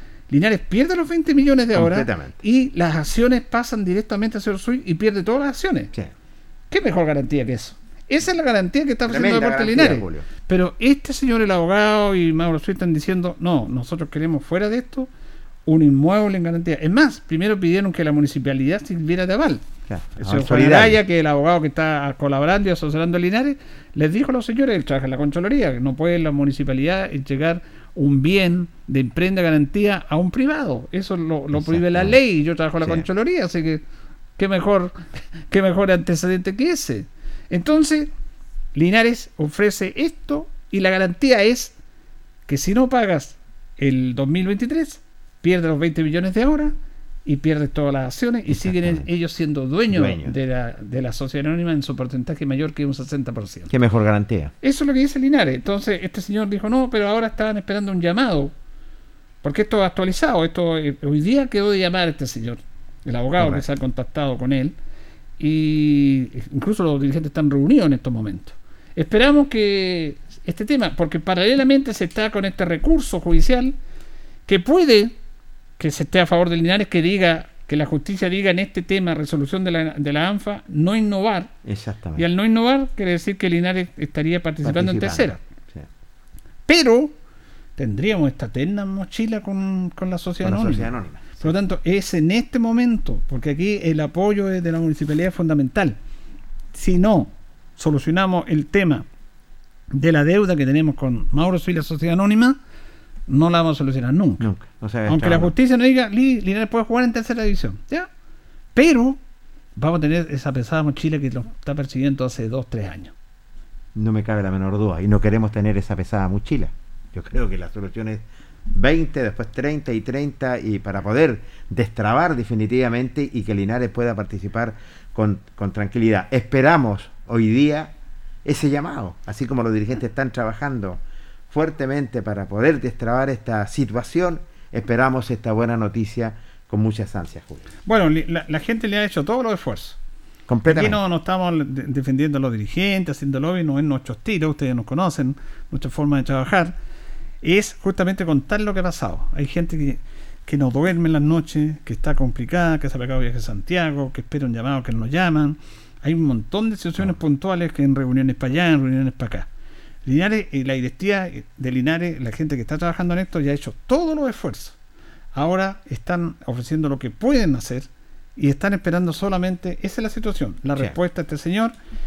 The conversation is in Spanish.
Linares pierde los 20 millones de ahora y las acciones pasan directamente a Señor Sui y pierde todas las acciones. Sí. ¿Qué mejor garantía que eso? Esa es la garantía que está Tremenda Deportes garantía, Linares. Julio. Pero este señor, el abogado y Mauro Suárez están diciendo, no, nosotros queremos fuera de esto un inmueble en garantía. Es más, primero pidieron que la municipalidad sirviera de aval. Claro. Araya, que el abogado que está colaborando y asesorando a Linares, les dijo a los señores, él trabaja en la Concholoría, que no puede la municipalidad entregar un bien de emprenda garantía a un privado. Eso lo, lo prohíbe la ley yo trabajo en la Sí. Así que qué mejor, qué mejor antecedente que ese. Entonces, Linares ofrece esto y la garantía es que si no pagas el 2023, pierdes los 20 millones de ahora y pierdes todas las acciones y siguen ellos siendo dueños de la, de la sociedad anónima en su porcentaje mayor que un 60%. Qué mejor garantía. Eso es lo que dice Linares. Entonces, este señor dijo, no, pero ahora estaban esperando un llamado. Porque esto es actualizado. Esto eh, Hoy día quedó de llamar este señor, el abogado que se ha contactado con él. Y incluso los dirigentes están reunidos en estos momentos. Esperamos que este tema, porque paralelamente se está con este recurso judicial que puede que se esté a favor de Linares, que diga, que la justicia diga en este tema, resolución de la, de la ANFA, no innovar. Exactamente. Y al no innovar, quiere decir que Linares estaría participando, en tercera. Sí. Pero tendríamos esta eterna mochila con, con la sociedad Con la anónima. sociedad anónima. Por lo tanto, es en este momento, porque aquí el apoyo de de la municipalidad es fundamental. Si no solucionamos el tema de la deuda que tenemos con Mauro y la sociedad anónima, no la vamos a solucionar nunca. Aunque la justicia nos diga, "Li- Linares puede jugar en tercera división. ¿Ya? Pero vamos a tener esa pesada mochila que lo está persiguiendo hace dos, tres años. No me cabe la menor duda. Y no queremos tener esa pesada mochila. Yo creo que la solución es 20, después 30 y 30, y para poder destrabar definitivamente y que Linares pueda participar con, con tranquilidad. Esperamos hoy día ese llamado, así como los dirigentes están trabajando fuertemente para poder destrabar esta situación, esperamos esta buena noticia con muchas ansias, Julio. Bueno, la, la gente le ha hecho todos los esfuerzos. Aquí no, no estamos de- defendiendo a los dirigentes, haciendo lobby, no es nuestro estilo, ustedes nos conocen, nuestra forma de trabajar. Es justamente contar lo que ha pasado. Hay gente que, que no duerme en las noches, que está complicada, que se ha pegado viaje a Santiago, que espera un llamado, que no lo llaman. Hay un montón de situaciones puntuales que en reuniones para allá, en reuniones para acá. Linares y la directiva de Linares, la gente que está trabajando en esto, ya ha hecho todos los esfuerzos. Ahora están ofreciendo lo que pueden hacer y están esperando solamente, esa es la situación, la Sí. respuesta a este señor,